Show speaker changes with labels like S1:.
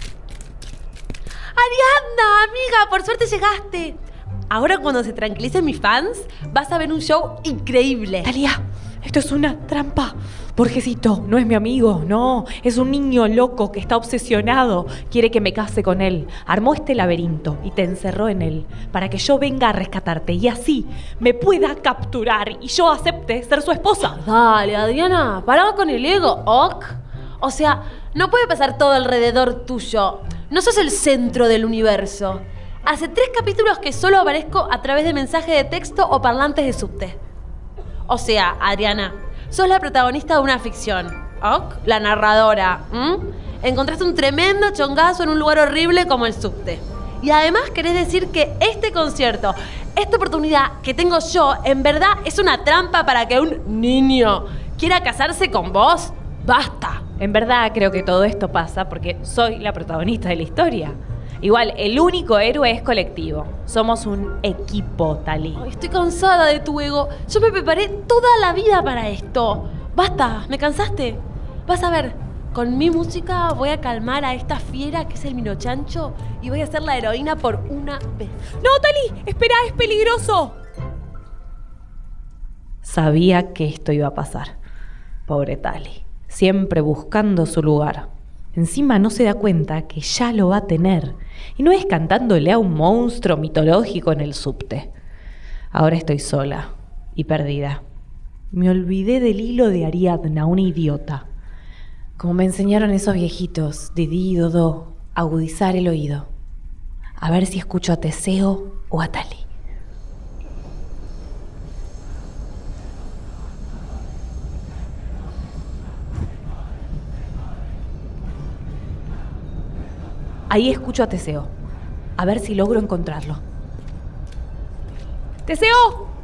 S1: Ariadna, amiga, por suerte llegaste. Ahora cuando se tranquilicen mis fans, vas a ver un show increíble.
S2: Talia, esto es una trampa. Borgesito, no es mi amigo, no, es un niño loco que está obsesionado, quiere que me case con él. Armó este laberinto y te encerró en él para que yo venga a rescatarte y así me pueda capturar y yo acepte ser su esposa.
S1: Dale, Adriana, pará con el ego, ok. O sea, no puede pasar todo alrededor tuyo. No sos el centro del universo. Hace tres capítulos que solo aparezco a través de mensajes de texto o parlantes de subte. O sea, Adriana, sos la protagonista de una ficción. ¿Ok? La narradora. Encontraste un tremendo chongazo en un lugar horrible como el subte. Y además querés decir que este concierto, esta oportunidad que tengo yo, en verdad es una trampa para que un niño quiera casarse con vos. Basta.
S2: En verdad creo que todo esto pasa porque soy la protagonista de la historia. Igual, el único héroe es colectivo. Somos un equipo, Talí.
S1: estoy cansada de tu ego. Yo me preparé toda la vida para esto. Basta, ¿me cansaste? Vas a ver, con mi música voy a calmar a esta fiera que es el minochancho y voy a ser la heroína por una vez.
S2: ¡No, Tali! ¡Espera, es peligroso! Sabía que esto iba a pasar. Pobre Tali siempre buscando su lugar. Encima no se da cuenta que ya lo va a tener, y no es cantándole a un monstruo mitológico en el subte. Ahora estoy sola y perdida. Me olvidé del hilo de Ariadna, una idiota. Como me enseñaron esos viejitos, Didi y Dodó, agudizar el oído. A ver si escucho a Teseo o a Tali. Ahí escucho a Teseo. A ver si logro encontrarlo. ¡Teseo!